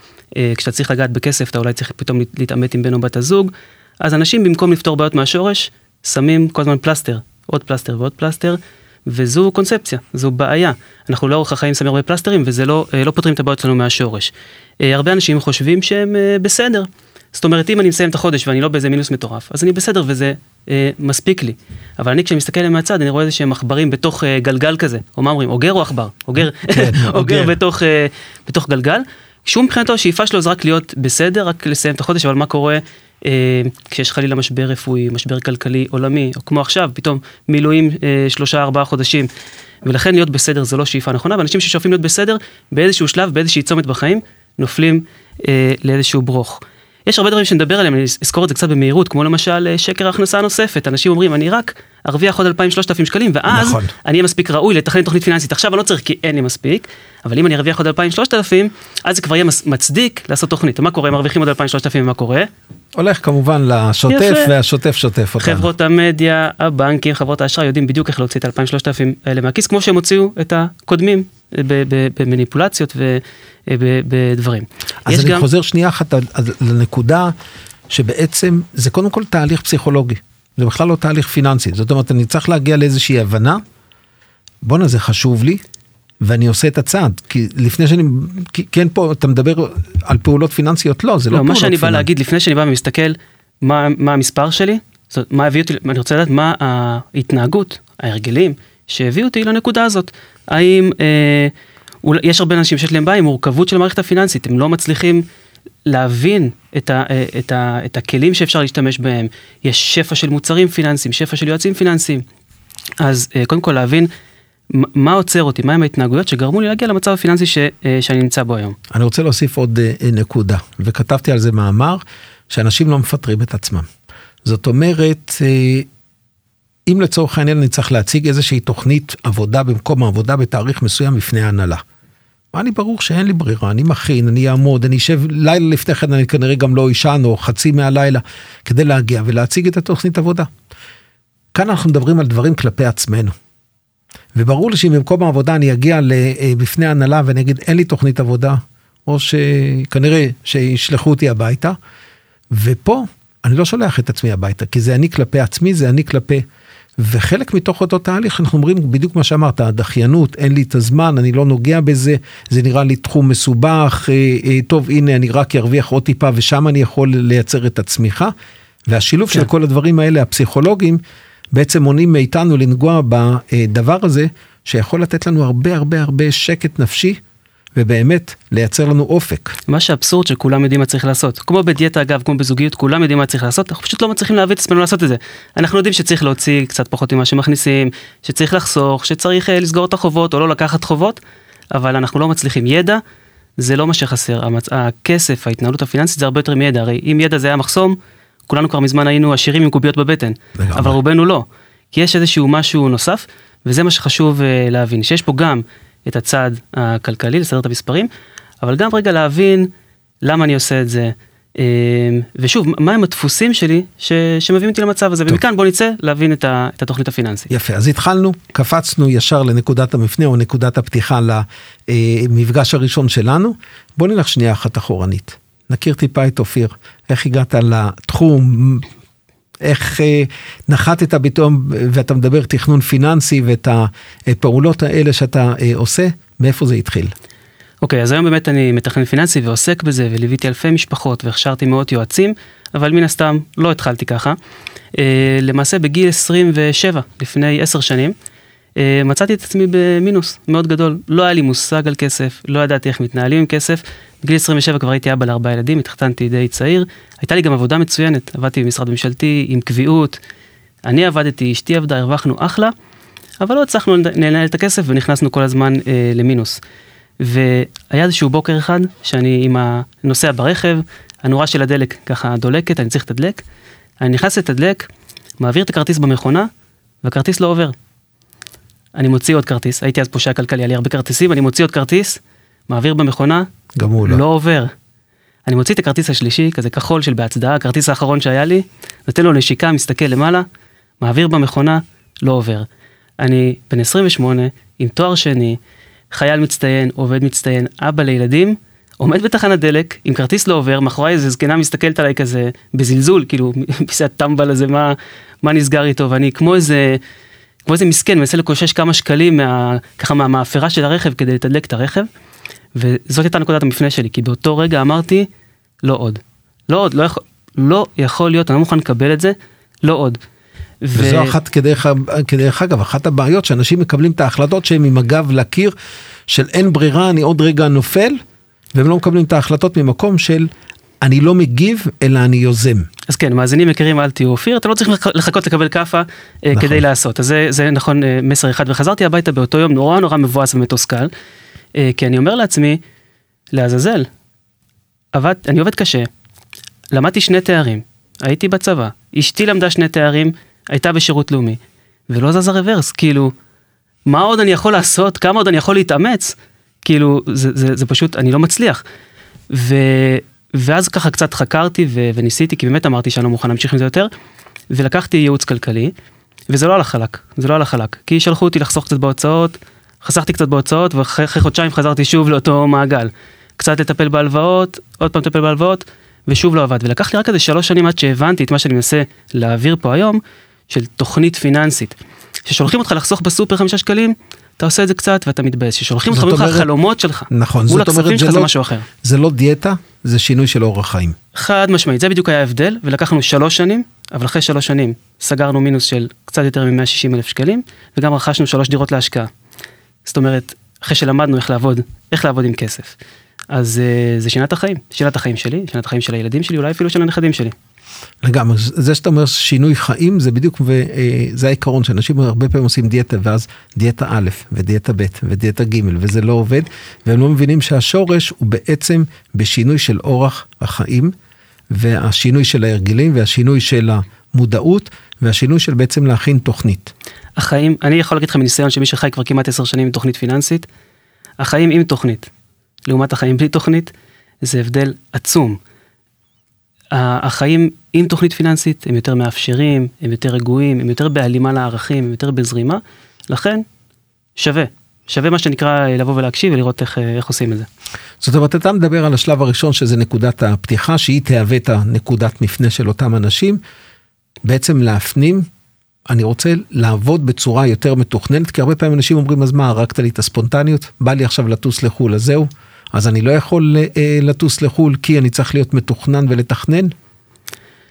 כשאתה צריך לגעת בכסף, אתה אולי צריך פתאום להתעמת עם בן או בת הזוג. אז אנשים במקום לפתור בעיות מהשורש, שמים כל הזמן פלסטר, עוד פלסטר ועוד פלסטר, וזו קונספציה, זו בעיה. אנחנו לאורך החיים שמים הרבה פלסטרים וזה לא, אה, לא פותרים את הבעיות שלנו מהשורש. אה, הרבה אנשים חושבים שהם בסדר. זאת אומרת, אם אני מסיים את החודש ואני לא באיזה מינוס מטורף, אז אני בסדר וזה אה, מספיק לי. אבל אני כשאני מסתכל עליהם מהצד, אני רואה איזה שהם עכברים בתוך אה, גלגל כזה, או מה אומרים, אוגר או עכבר? אוגר, כן, אוגר בתוך, אה, בתוך גלגל. שהוא מבחינתו השאיפה שלו זה רק להיות בסדר, רק לסיים את החודש, אבל מה קורה אה, כשיש חלילה משבר רפואי, משבר כלכלי עולמי, או כמו עכשיו, פתאום מילואים אה, שלושה ארבעה חודשים. ולכן להיות בסדר זה לא שאיפה נכונה, ואנשים ששואפים להיות בסדר, באיזשהו שלב, באיזושהי צומת בחיים, נופלים אה, לאיזשהו ברוך. יש הרבה דברים שנדבר עליהם, אני אזכור את זה קצת במהירות, כמו למשל אה, שקר ההכנסה הנוספת. אנשים אומרים, אני רק ארוויח עוד 2,000-3,000 שקלים, ואז נכון. אני אהיה מספיק ראוי לתכנן תוכנית פיננסית. עכשיו אני לא צריך כי אין לי מספיק, אבל אם אני ארוויח עוד 2,000-3,000, אז זה כבר יהיה מצדיק לעשות תוכנית. ומה קורה, מרוויחים עוד 2,000-3,000, ומה קורה? הולך כמובן לשוטף, יפה. והשוטף שוטף אותנו. חברות המדיה, הבנקים, חברות האשראי יודעים בדיוק איך להוציא את ה-2,000-3,000 האלה מהכיס, כמו שהם הוציאו את הקודמים במניפולציות ובדברים. אז אני גם... חוזר שנייה אחת לנקודה שבעצם זה קודם כל תהליך פסיכולוגי, זה בכלל לא תהליך פיננסי, זאת אומרת אני צריך להגיע לאיזושהי הבנה, בואנה זה חשוב לי, ואני עושה את הצעד, כי לפני שאני, כי, כן פה אתה מדבר על פעולות פיננסיות, לא, זה לא, לא פעולות פיננסיות. מה שאני בא להגיד לפני שאני בא ומסתכל מה, מה המספר שלי, זאת, מה הביא אותי, אני רוצה לדעת מה ההתנהגות, ההרגלים, שהביאו אותי לנקודה הזאת. האם, אה, יש הרבה אנשים שיש להם בעיה עם מורכבות של המערכת הפיננסית, הם לא מצליחים להבין את, ה, אה, את, ה, את הכלים שאפשר להשתמש בהם. יש שפע של מוצרים פיננסיים, שפע של יועצים פיננסיים. אז אה, קודם כל להבין מה עוצר אותי, מהם ההתנהגויות שגרמו לי להגיע למצב הפיננסי ש, אה, שאני נמצא בו היום. אני רוצה להוסיף עוד נקודה, וכתבתי על זה מאמר, שאנשים לא מפטרים את עצמם. זאת אומרת, אם לצורך העניין אני צריך להציג איזושהי תוכנית עבודה במקום העבודה בתאריך מסוים לפני ההנהלה. אני ברור שאין לי ברירה, אני מכין, אני אעמוד, אני אשב לילה לפני כן, אני כנראה גם לא אישן או חצי מהלילה, כדי להגיע ולהציג את התוכנית עבודה. כאן אנחנו מדברים על דברים כלפי עצמנו. וברור לי שאם במקום העבודה אני אגיע בפני ההנהלה ואני אגיד אין לי תוכנית עבודה, או שכנראה שישלחו אותי הביתה, ופה אני לא שולח את עצמי הביתה, כי זה אני כלפי עצמי, זה אני כלפי וחלק מתוך אותו תהליך אנחנו אומרים בדיוק מה שאמרת, הדחיינות, אין לי את הזמן, אני לא נוגע בזה, זה נראה לי תחום מסובך, אה, אה, טוב הנה אני רק ארוויח עוד טיפה ושם אני יכול לייצר את הצמיחה. והשילוב כן. של כל הדברים האלה הפסיכולוגיים בעצם מונעים מאיתנו לנגוע בדבר הזה שיכול לתת לנו הרבה הרבה הרבה שקט נפשי ובאמת לייצר לנו אופק. מה שאבסורד שכולם יודעים מה צריך לעשות. כמו בדיאטה אגב, כמו בזוגיות, כולם יודעים מה צריך לעשות, אנחנו פשוט לא מצליחים להביא את עצמנו לעשות את זה. אנחנו יודעים שצריך להוציא קצת פחות ממה שמכניסים, שצריך לחסוך, שצריך uh, לסגור את החובות או לא לקחת חובות, אבל אנחנו לא מצליחים. ידע זה לא מה שחסר, המצ... הכסף, ההתנהלות הפיננסית זה הרבה יותר מידע, הרי אם ידע זה היה מחסום, כולנו כבר מזמן היינו עשירים עם קוביות בבטן, אבל רובנו לא. כי יש איזשהו משהו נוסף, וזה מה שחשוב uh, להבין, שיש פה גם את הצד הכלכלי, לסדר את המספרים, אבל גם רגע להבין למה אני עושה את זה. אמ, ושוב, מהם הדפוסים שלי ש, שמביאים אותי למצב הזה, טוב. ומכאן בוא נצא להבין את, ה, את התוכנית הפיננסית. יפה, אז התחלנו, קפצנו ישר לנקודת המפנה או נקודת הפתיחה למפגש הראשון שלנו. בוא נלך שנייה אחת אחורנית. נכיר טיפה את אופיר, איך הגעת לתחום, איך אה, נחתת פתאום ואתה מדבר תכנון פיננסי ואת הפעולות האלה שאתה אה, עושה, מאיפה זה התחיל? אוקיי, okay, אז היום באמת אני מתכנן פיננסי ועוסק בזה וליוויתי אלפי משפחות והכשרתי מאות יועצים, אבל מן הסתם לא התחלתי ככה. אה, למעשה בגיל 27, לפני 10 שנים, מצאתי את עצמי במינוס מאוד גדול. לא היה לי מושג על כסף, לא ידעתי איך מתנהלים עם כסף. בגיל 27 כבר הייתי אבא לארבעה ילדים, התחתנתי די צעיר. הייתה לי גם עבודה מצוינת, עבדתי במשרד ממשלתי עם קביעות. אני עבדתי, אשתי עבדה, הרווחנו אחלה, אבל לא הצלחנו לנהל את הכסף ונכנסנו כל הזמן אה, למינוס. והיה איזשהו בוקר אחד שאני עם הנוסע ברכב, הנורה של הדלק ככה דולקת, אני צריך לתדלק. אני נכנס לתדלק, מעביר את הכרטיס במכונה, והכרטיס לא עובר. אני מוציא עוד כרטיס, הייתי אז פושע כלכלי, היה לי הרבה כרטיסים, אני מוציא עוד כרטיס, מעביר במכונה, גם הוא לא. לא עובר. אני מוציא את הכרטיס השלישי, כזה כחול של בהצדעה, הכרטיס האחרון שהיה לי, נותן לו נשיקה, מסתכל למעלה, מעביר במכונה, לא עובר. אני בן 28, עם תואר שני, חייל מצטיין, עובד מצטיין, אבא לילדים, עומד בתחנת דלק, עם כרטיס לא עובר, מאחורי איזה זקנה מסתכלת עליי כזה בזלזול, כאילו, פיסת טמבל הזה, מה, מה נסגר איתו, ואני כמו איזה כמו איזה מסכן, מנסה לקושש כמה שקלים מה, ככה מהמאפרה של הרכב כדי לתדלק את הרכב. וזאת הייתה נקודת המפנה שלי, כי באותו רגע אמרתי, לא עוד. לא עוד, לא יכול, לא יכול להיות, אני לא מוכן לקבל את זה, לא עוד. וזו ו... אחת, כדרך, כדרך אגב, אחת הבעיות שאנשים מקבלים את ההחלטות שהם עם הגב לקיר, של אין ברירה, אני עוד רגע נופל, והם לא מקבלים את ההחלטות ממקום של אני לא מגיב, אלא אני יוזם. אז כן, מאזינים יקרים, אל תהיו אופיר, אתה לא צריך לחכות לקבל כאפה אה, נכון. כדי לעשות. אז זה, זה נכון אה, מסר אחד, וחזרתי הביתה באותו יום נורא נורא מבואס ומתוסכל, אה, כי אני אומר לעצמי, לעזאזל, עבד, אני עובד קשה, למדתי שני תארים, הייתי בצבא, אשתי למדה שני תארים, הייתה בשירות לאומי, ולא זז הרוורס, כאילו, מה עוד אני יכול לעשות, כמה עוד אני יכול להתאמץ, כאילו, זה, זה, זה פשוט, אני לא מצליח. ו... ואז ככה קצת חקרתי ו- וניסיתי, כי באמת אמרתי שאני לא מוכן להמשיך עם זה יותר, ולקחתי ייעוץ כלכלי, וזה לא הלך חלק, זה לא הלך חלק, כי שלחו אותי לחסוך קצת בהוצאות, חסכתי קצת בהוצאות ואחרי חודשיים חזרתי שוב לאותו מעגל. קצת לטפל בהלוואות, עוד פעם לטפל בהלוואות, ושוב לא עבד. ולקח לי רק איזה שלוש שנים עד שהבנתי את מה שאני מנסה להעביר פה היום, של תוכנית פיננסית. כששולחים אותך לחסוך בסופר חמישה שקלים, אתה עושה את זה קצת ואתה מתבאס. אומרים לך אומרת- החלומות שלך, נכון, מול זאת אומרת, הכספים זה לא- משהו אחר. זה לא דיאטה, זה שינוי של אורח חיים. חד משמעית, זה בדיוק היה ההבדל, ולקחנו שלוש שנים, אבל אחרי שלוש שנים סגרנו מינוס של קצת יותר מ-160 אלף שקלים, וגם רכשנו שלוש דירות להשקעה. זאת אומרת, אחרי שלמדנו איך לעבוד, איך לעבוד עם כסף. אז אה, זה שינה את החיים, שינה את החיים שלי, שינה את החיים של הילדים שלי, אולי אפילו של הנכדים שלי. לגמרי, זה שאתה אומר שינוי חיים זה בדיוק, וזה העיקרון שאנשים הרבה פעמים עושים דיאטה ואז דיאטה א' ודיאטה ב' ודיאטה ג' וזה לא עובד, והם לא מבינים שהשורש הוא בעצם בשינוי של אורח החיים, והשינוי של ההרגלים והשינוי של המודעות והשינוי של בעצם להכין תוכנית. החיים, אני יכול להגיד לך מניסיון שמי שחי כבר כמעט עשר שנים עם תוכנית פיננסית, החיים עם תוכנית, לעומת החיים בלי תוכנית, זה הבדל עצום. החיים עם תוכנית פיננסית הם יותר מאפשרים, הם יותר רגועים, הם יותר בהלימה לערכים, הם יותר בזרימה, לכן שווה, שווה מה שנקרא לבוא ולהקשיב ולראות איך, אה, איך עושים את זה. זאת אומרת, אתה מדבר על השלב הראשון שזה נקודת הפתיחה, שהיא תהווה את הנקודת מפנה של אותם אנשים, בעצם להפנים, אני רוצה לעבוד בצורה יותר מתוכננת, כי הרבה פעמים אנשים אומרים, אז מה, הרגת לי את הספונטניות? בא לי עכשיו לטוס לחו"ל, אז זהו. אז אני לא יכול אה, לטוס לחו"ל כי אני צריך להיות מתוכנן ולתכנן?